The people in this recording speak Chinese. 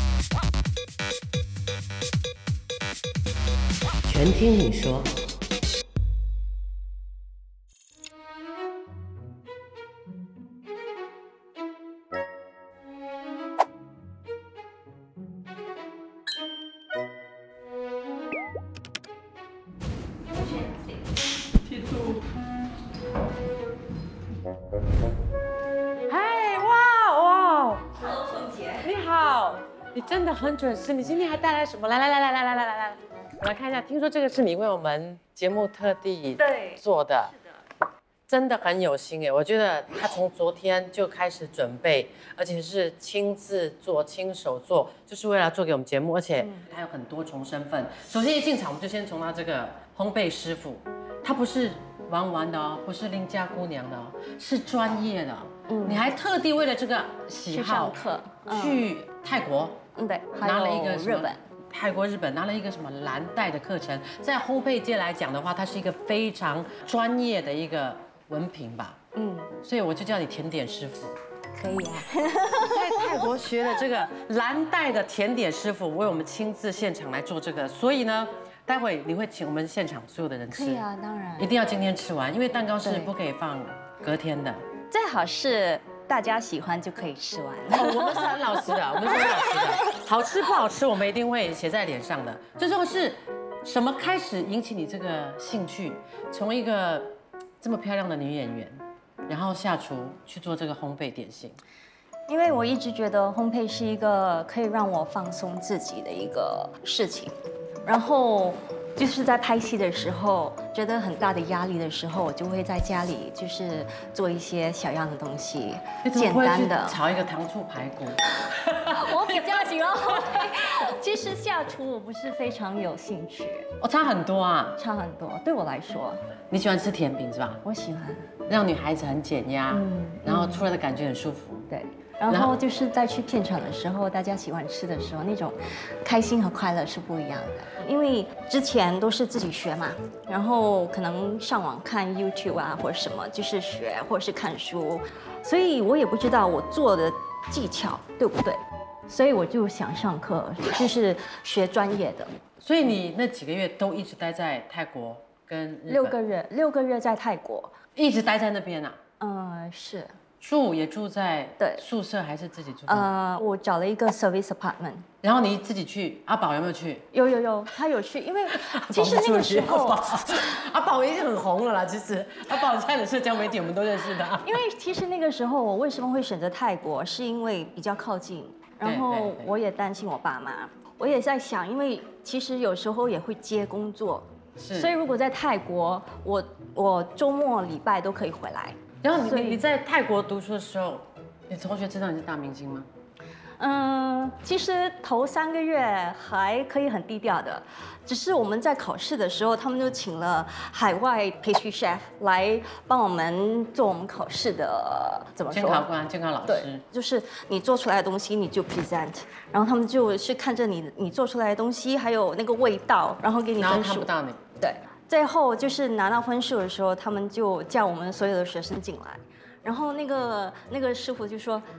全听你说。你真的很准时。你今天还带来什么？来来来来来来来来来，我来看一下。听说这个是你为我们节目特地对做的，是的真的很有心哎。我觉得他从昨天就开始准备，而且是亲自做、亲手做，就是为了做给我们节目，而且他有很多重身份。首先一进场，我们就先从他这个烘焙师傅，他不是玩玩的哦，不是邻家姑娘的哦，是专业的。嗯，你还特地为了这个喜去好去泰国。嗯对，还拿了一个日本，泰国、日本拿了一个什么蓝带的课程，在烘焙界来讲的话，它是一个非常专业的一个文凭吧，嗯，所以我就叫你甜点师傅。可以啊。在泰国学的这个蓝带的甜点师傅，为我们亲自现场来做这个，所以呢，待会你会请我们现场所有的人吃，可以啊，当然一。定要今天吃完，因为蛋糕是不可以放隔天的。最好是大家喜欢就可以吃完。哦，我们是很老实的，我们是很老实的，好吃不好吃我们一定会写在脸上的。最重要是什么开始引起你这个兴趣？从一个这么漂亮的女演员，然后下厨去做这个烘焙点心，因为我一直觉得烘焙是一个可以让我放松自己的一个事情，然后就是在拍戏的时候，觉得很大的压力的时候，我就会在家里就是做一些小样的东西，简单的。炒一个糖醋排骨？我比较喜欢 其实下厨我不是非常有兴趣，哦，差很多啊！差很多。对我来说，你喜欢吃甜品是吧？我喜欢。让女孩子很减压，嗯然后出来的感觉很舒服。对，然后就是在去片场的时候，大家喜欢吃的时候，那种开心和快乐是不一样的。因为之前都是自己学嘛，然后可能上网看 YouTube 啊或者什么，就是学或者是看书，所以我也不知道我做的技巧对不对，所以我就想上课，就是学专业的。所以你那几个月都一直待在泰国跟，六个月，六个月在泰国，一直待在那边啊。嗯、是，住也住在对宿舍还是自己住？呃，我找了一个 service apartment。然后你自己去，阿宝有没有去？有有有，他有去，因为 其实那个时候，阿宝已经很红了啦。其实阿宝在的社交媒体我们都认识的。因为其实那个时候我为什么会选择泰国，是因为比较靠近，然后我也担心我爸妈，我也在想，因为其实有时候也会接工作，是所以如果在泰国，我我周末礼拜都可以回来。然后你你你在泰国读书的时候，你同学知道你是大明星吗？嗯，其实头三个月还可以很低调的，只是我们在考试的时候，他们就请了海外 pastry chef 来帮我们做我们考试的怎么说？监考官、监考老对师，，就是你做出来的东西你就 present，然后他们就是看着你你做出来的东西，还有那个味道，然后给你然后分数。看不到你。对，最后就是拿到分数的时候，他们就叫我们所有的学生进来，然后那个那个师傅就说：“